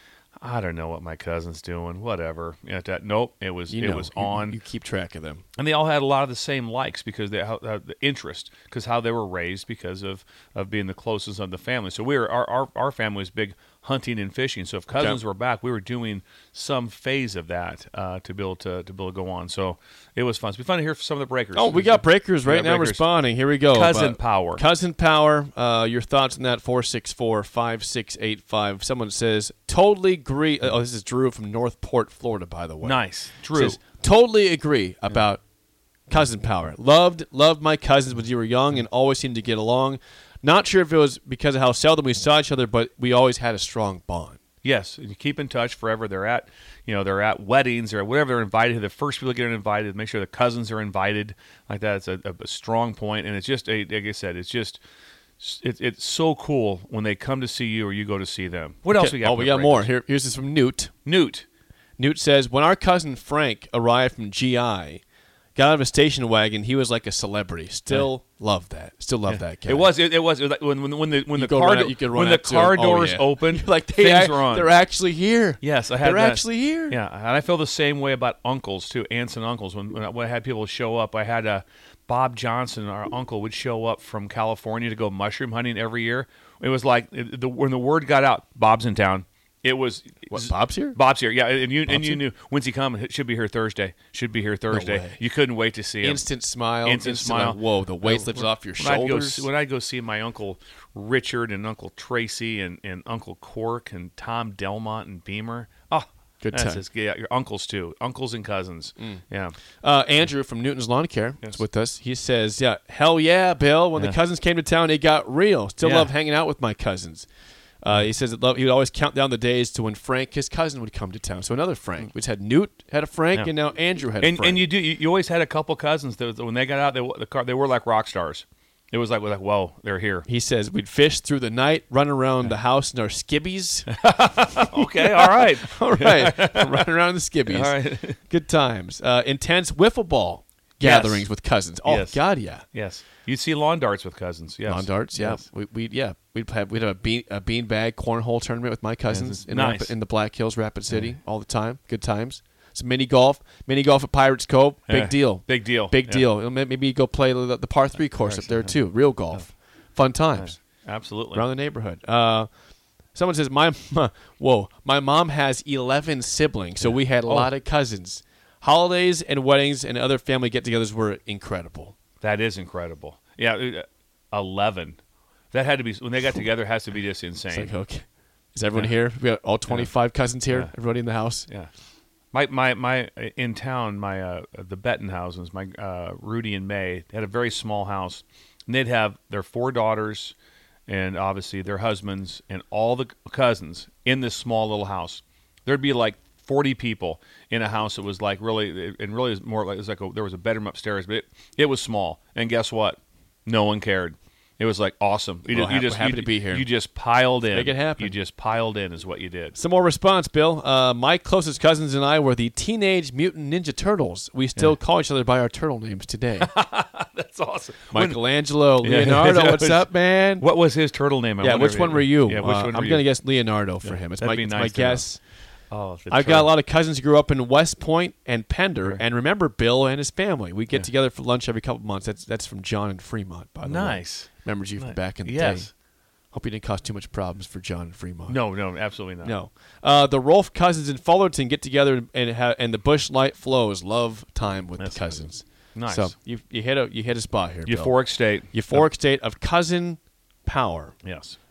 I don't know what my cousin's doing. Whatever. You know, that- nope. It was. You it know, was you- on You keep track of them. and they all had a lot of the same likes because they how, uh, the interest because how they were raised because of of being the closest of the family so we were our our, our family was big hunting and fishing so if cousins were back we were doing some phase of that uh, to be able to, to be able to go on so it was fun so we fun to hear from some of the breakers Oh, we got breakers We right got now breakers. responding. Here we go. Cousin But- Power. Cousin Power. Uh, your thoughts on that? 464 5685. Someone says, totally agree. Oh, this is Drew from Northport, Florida, by the way. nice drew Says, totally agree about cousin power. Loved, loved my cousins when you were young and always seemed to get along. Not sure if it was because of how seldom we saw each other, but we always had a strong bond. Yes, and you keep in touch forever. They're at, you know, they're at weddings or whatever. They're invited. to. The first people to get invited. Make sure the cousins are invited. Like that, it's a, a, a strong point, and it's just a, like I said, it's just, it's it's so cool when they come to see you or you go to see them. What else we got? oh, for we the got more. breakers? Here, here's this from Newt. Newt. Newt says, when our cousin Frank arrived from GI, got out of a station wagon, he was like a celebrity. Still love that. Still love that guy. It was. It, it was. It was like when when when the when the go car run out- do- you could run when the out to car him. Oh, doors yeah. open, like they things act- are on. they're actually here. Yes, I had. They're that. actually here. Yeah, and I feel the same way about uncles too, aunts and uncles. When when I, when I had people show up, I had uh, Bob Johnson, our uncle, would show up from California to go mushroom hunting every year. It was like it, the, when the word got out, Bob's in town. It was What, Bob's here? Bob's here. Yeah, and you and you knew when's he coming? It Should be here Thursday. Should be here Thursday. way. you couldn't wait to see him. Instant smile. Instant like, smile. whoa, the weight lifts off your When I'd go shoulders. see- when I go see my uncle Richard and Uncle Tracy and, and Uncle Cork and Tom Delmont and Beamer. Oh, Good that's time. just- yeah, your uncles too, uncles and cousins. Yeah, Uh, Andrew from Newton's Lawn Care is with us. He says, "Yeah, hell yeah, Bill. When Yeah. the cousins came to town, it got real. Still Yeah. love hanging out with my cousins." Uh, he says that love, he would always count down the days to when Frank, his cousin, would come to town. So another Frank, which had Newt had a Frank, Mm. Yeah. and now Andrew had a and Frank. and you do you, you always had a couple cousins that when they got out, they w- the car they were like rock stars. It was like we're like whoa, they're here. he says we'd fish through the night, run around the house in our skibbies. Okay, all right, All right, run around in the skibbies. all right. Good times. Uh, intense wiffle ball Yes. gatherings with cousins. Oh Yes. God, yeah. yes, you'd see lawn darts with cousins. Yes, Lawn darts, yeah. Yes. We, we yeah we'd have we'd have a bean a beanbag cornhole tournament with my cousins it's in, nice. Rapid, in the Black Hills, Rapid City, all the time. Good times. Some mini golf, mini golf at Pirates Cove, big Yeah. deal, Big deal. big Yeah. deal. And may- Maybe you go play the, the par three course up there too. Real golf, fun times Absolutely. around the neighborhood. Uh, someone says my, whoa, my mom has eleven siblings, so we had Oh. a lot of cousins. Holidays and weddings and other family get-togethers were incredible. That is incredible. Yeah, uh, eleven. That had to be when they got together. Has to be just insane. It's like okay, Is everyone here? We got all 25 cousins here. Everybody in the house. Yeah. My my my in town my uh, the Bettenhausens my uh, Rudy and May they had a very small house and they'd have their four daughters and obviously their husbands and all the cousins in this small little house. There'd be like forty people in a house that was like really and really was more like it was like a, there was a bedroom upstairs but it, it was small and guess what? No one cared. It was like awesome. You, Well, ju- hap- you just happy you, to be here. You just piled in. Make it happen. You just piled in is what you did. Some more response, Bill. Uh, my closest cousins and I were the Teenage Mutant Ninja Turtles. We still call each other by our turtle names today. That's awesome. When- Michelangelo, Yeah. Leonardo, That what's was- up, man? What was his turtle name? I yeah, wonder which if one it- were you? Yeah, which Uh, one were I'm you? gonna guess Leonardo for him. It's that'd my, be it's nice my to know. guess. Oh, the I've got a turtle. lot of cousins who grew up in West Point and Pender, and remember Bill and his family. We get together for lunch every couple months. That's that's from John and Fremont, by the way. Nice. Remembers you from Nice. back in the Yes. day. Hope you didn't cause too much problems for John and Fremont. No, no, absolutely not. No. Uh, the Rolf cousins in Fullerton get together and ha- and the bush light flows. Love time with the cousins. Nice. So you you hit a you hit a spot here. Bill. Euphoric state. euphoric state of cousin power. Yes.